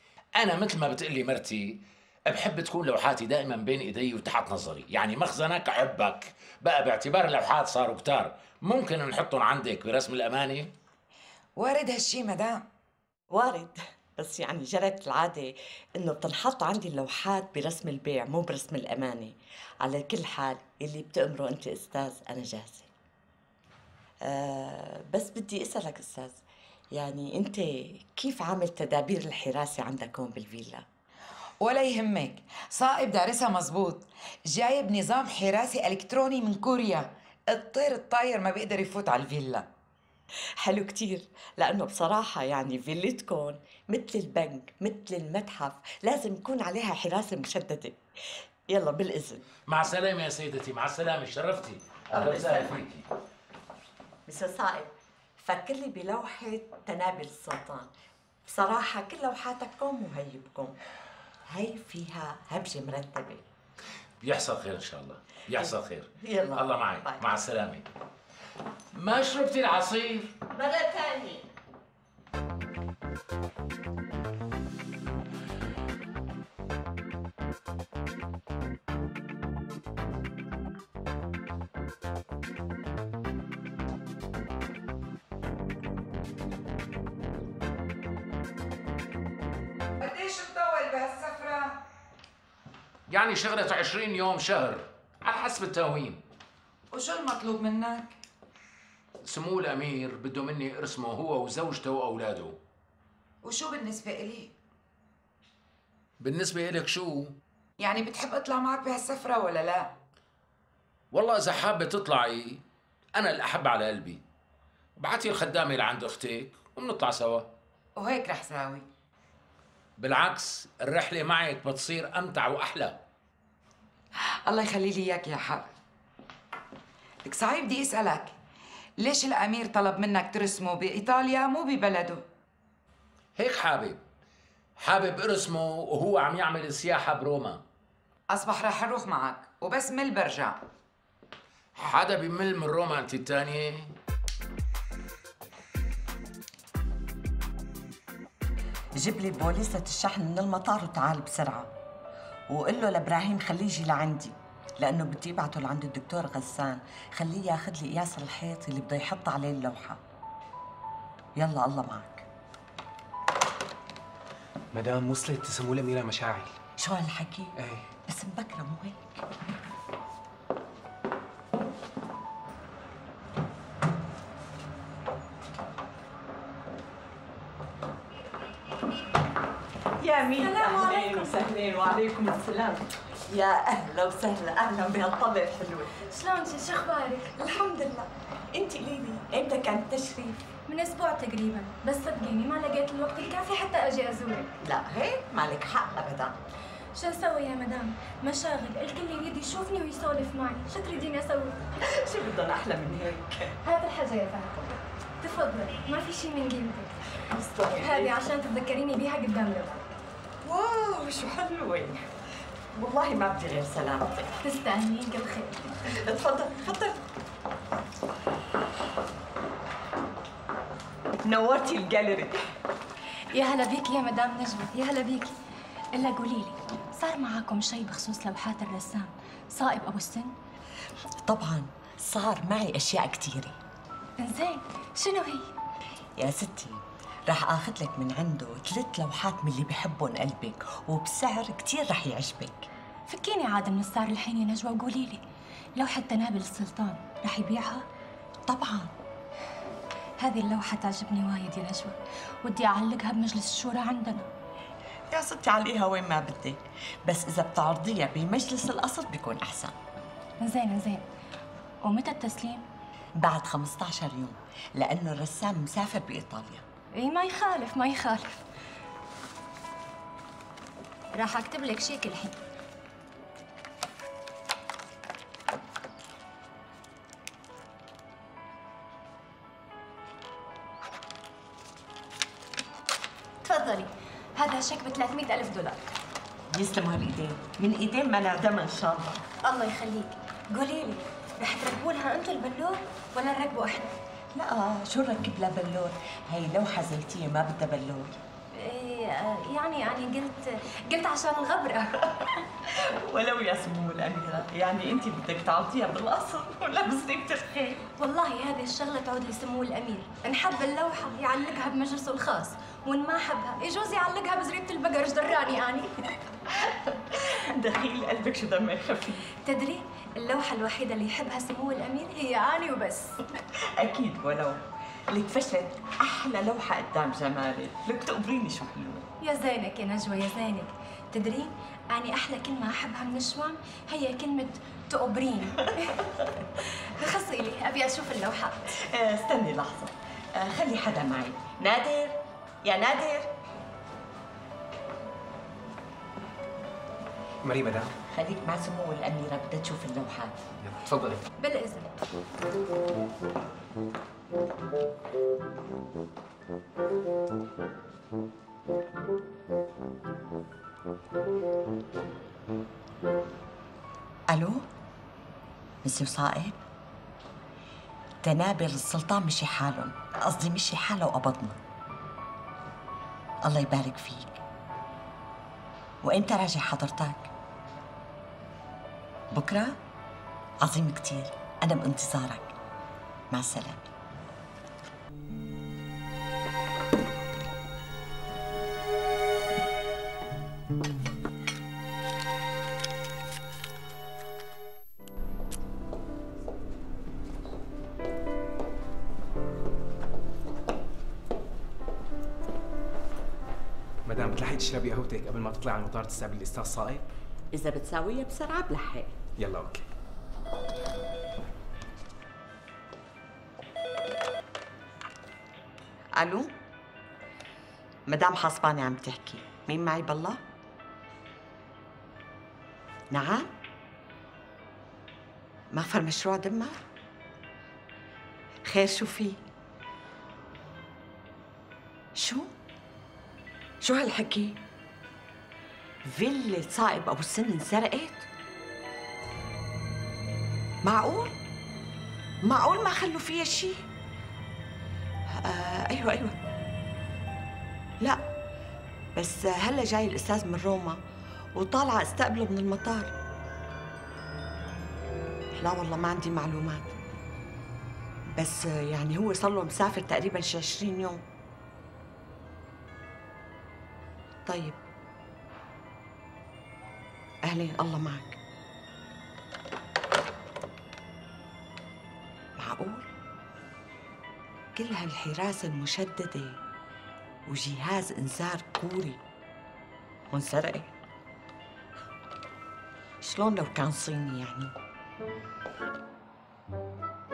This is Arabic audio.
أنا مثل ما بتقلي مرتي بحب تكون لوحاتي دائما بين إيدي وتحت نظري. يعني مخزنك أحبك. بقى باعتبار اللوحات صاروا كتار. ممكن نحطهم عندك برسم الامانه وارد هالشي مدام. وارد. بس يعني جرت العادة إنه بتنحط عندي اللوحات برسم البيع مو برسم الأمانة. على كل حال اللي بتأمره أنت أستاذ أنا جاهزة. آه بس بدي أسألك أستاذ يعني أنت كيف عامل تدابير الحراسة عندك هون بالفيلا؟ ولا يهمك صائب دارسها مزبوط. جايب نظام حراسي إلكتروني من كوريا. الطير الطاير ما بيقدر يفوت على الفيلا. حلو كتير. لأنه بصراحة يعني فيلتكم مثل البنك مثل المتحف لازم يكون عليها حراسة مشددة. يلا بالإذن. مع السلامة يا سيدتي مع السلامة شرفتي. أهلا الله وسهلا. فيكي. مسيو صائب فكر لي بلوحة تنابل السلطان. بصراحة كل لوحاتكم وهيبكم هي فيها هبجة مرتبة. بيحصل خير إن شاء الله. بيحصل خير. يلا. الله معك. مع السلامة. ما شربتي العصير مرة ثانية قديش مطول بهالسفرة؟ يعني شغلة 20 يوم شهر على حسب التهوين وشو المطلوب منك؟ سمو الأمير بده مني ارسمه هو وزوجته وأولاده. وشو بالنسبة إلي؟ بالنسبة لك شو؟ يعني بتحب أطلع معك بهالسفرة ولا لا؟ والله إذا حابة تطلعي أنا الأحب على قلبي. بعتي الخدامة لعند أختك وبنطلع سوا. وهيك رح ساوي بالعكس الرحلة معك بتصير أمتع وأحلى. الله يخلي لي إياك يا حق لك صحيح بدي أسألك. ليش الأمير طلب منك ترسمه بإيطاليا مو ببلده؟ هيك حابب. حابب ارسمه وهو عم يعمل سياحة بروما. أصبح رح أروح معك وبس مل برجع. حدا بيمل من روما أنت الثانية جيب لي بوليسة الشحن من المطار وتعال بسرعة. وقل له لإبراهيم خليه يجي لعندي. لأنه بدي ابعته لعند الدكتور غسان. خليه ياخذ لي قياس الحيط اللي بده يحط عليه اللوحة. يلا الله معك. مدام وصلت؟ سمو الأميرة مشاعل. شو هالحكي؟ إيه. بس مبكرة مو هيك؟ يا مين السلام عليكم. وسهلين وعليكم السلام. يا أهلا وسهلا أهلا بهالطلة الحلوة شلونك شو أخبارك؟ الحمد لله. أنت قولي لي إمتى كان التشريف؟ من أسبوع تقريبا بس صدقيني ما لقيت الوقت الكافي حتى أجي ازورك لا هيك؟ مالك حق أبدا. شو أسوي يا مدام؟ مشاغل الكل يريد يشوفني ويسولف معي. شو تريدين أسوي؟ شو بدهم أحلى من هيك؟ هات الحاجة يا فهد تفضلي ما في شيء من قيمتك. هذه عشان تتذكريني بيها قدام لبا واو شو حلوة. والله ما بدي غير سلامتك. تستاهلين كل خير. تفضل تفضل. نورتي الجاليري. يا هلا بيكي يا مدام نجوى يا هلا بيكي إلا قولي لي صار معاكم شيء بخصوص لوحات الرسام؟ صائب أبو السن؟ طبعا صار معي أشياء كثيره إنزين شنو هي؟ يا ستي رح آخذ لك من عنده ثلاث لوحات من اللي بحبهم قلبك وبسعر كثير رح يعجبك. فكيني عاد من السعر الحين يا نجوى وقولي لي لوحة تنابل السلطان رح يبيعها؟ طبعا. هذه اللوحة تعجبني وايد يا نجوى ودي أعلقها بمجلس الشورى عندنا. يا ستي علقيها وين ما بدك بس إذا بتعرضيها بمجلس القصر بيكون أحسن. زين زين. ومتى التسليم؟ بعد 15 يوم لأنه الرسام مسافر بإيطاليا. إي ما يخالف ما يخالف. راح أكتب لك شيك الحين. تفضلي. هذا شيك ب 300 ألف دولار. يسلموا هالإيدين. من إيدين ما نعدمها إن شاء الله. الله يخليك. قولي لي رح تركبوا لها أنتم البلور ولا نركبه إحنا؟ لا شو نركب لها بلور؟ هي لوحه زيتيه ما بدها بلور. آه، يعني يعني قلت قلت عشان الغبرة. ولو يا سمو الأميرة يعني أنت بدك تعطيها بالقصر ولا بزريبة الخيل. والله هذه الشغلة تعود لسمو الأمير. إن حب اللوحة يعلقها بمجلسه الخاص وإن ما حبها يجوز يعلقها بزريبة البقر إيش دراني يعني دخيل قلبك شو دمك خفيف؟ تدري اللوحة الوحيدة اللي يحبها سمو الأمير هي أنا وبس. أكيد ولو لك فشلت أحلى لوحة قدام جمالك لك تقبريني شو حلوة. يا زينك يا نجوى يا زينك. تدرين أنا أحلى كلمة أحبها من الشوام هي كلمة تقبرين رخصي لي أبي أشوف اللوحات آه، استني لحظة. آه، خلي حدا معي. نادر؟ يا نادر؟ مري مدام خليك مع سمو الأميرة بدها تشوف اللوحات يلا تفضلي. بالإذن ألو؟ مسيو صائب؟ تنابل السلطان مشي حالهم. قصدي مشي حاله وقبضنا. الله يبارك فيك. وإمتى راجع حضرتك؟ بكرة؟ عظيم كتير أنا بانتظارك مع السلامة مدام بتلحق بتلحقي تشربي قهوتك قبل ما تطلعي على المطار تستقبلي الأستاذ صائب؟ إذا بتساويها بسرعة بلحق يلا أوكي. ألو؟ مدام حصباني عم تحكي. مين معي بالله؟ نعم؟ مغفر مشروع دمر خير شو في؟ شو؟ شو هالحكي؟ فيلة صائب أبو السن انسرقت؟ معقول؟ معقول ما خلوا فيها شيء؟ آه أيوه أيوه. لا بس هلا جاي الأستاذ من روما وطالعه استقبله من المطار. لا والله ما عندي معلومات. بس يعني هو صار له مسافر تقريبا شي 20 يوم. طيب. أهلين الله معك. كل هالحراسة المشددة وجهاز إنذار كوري. وانسرقت شلون لو كان صيني يعني؟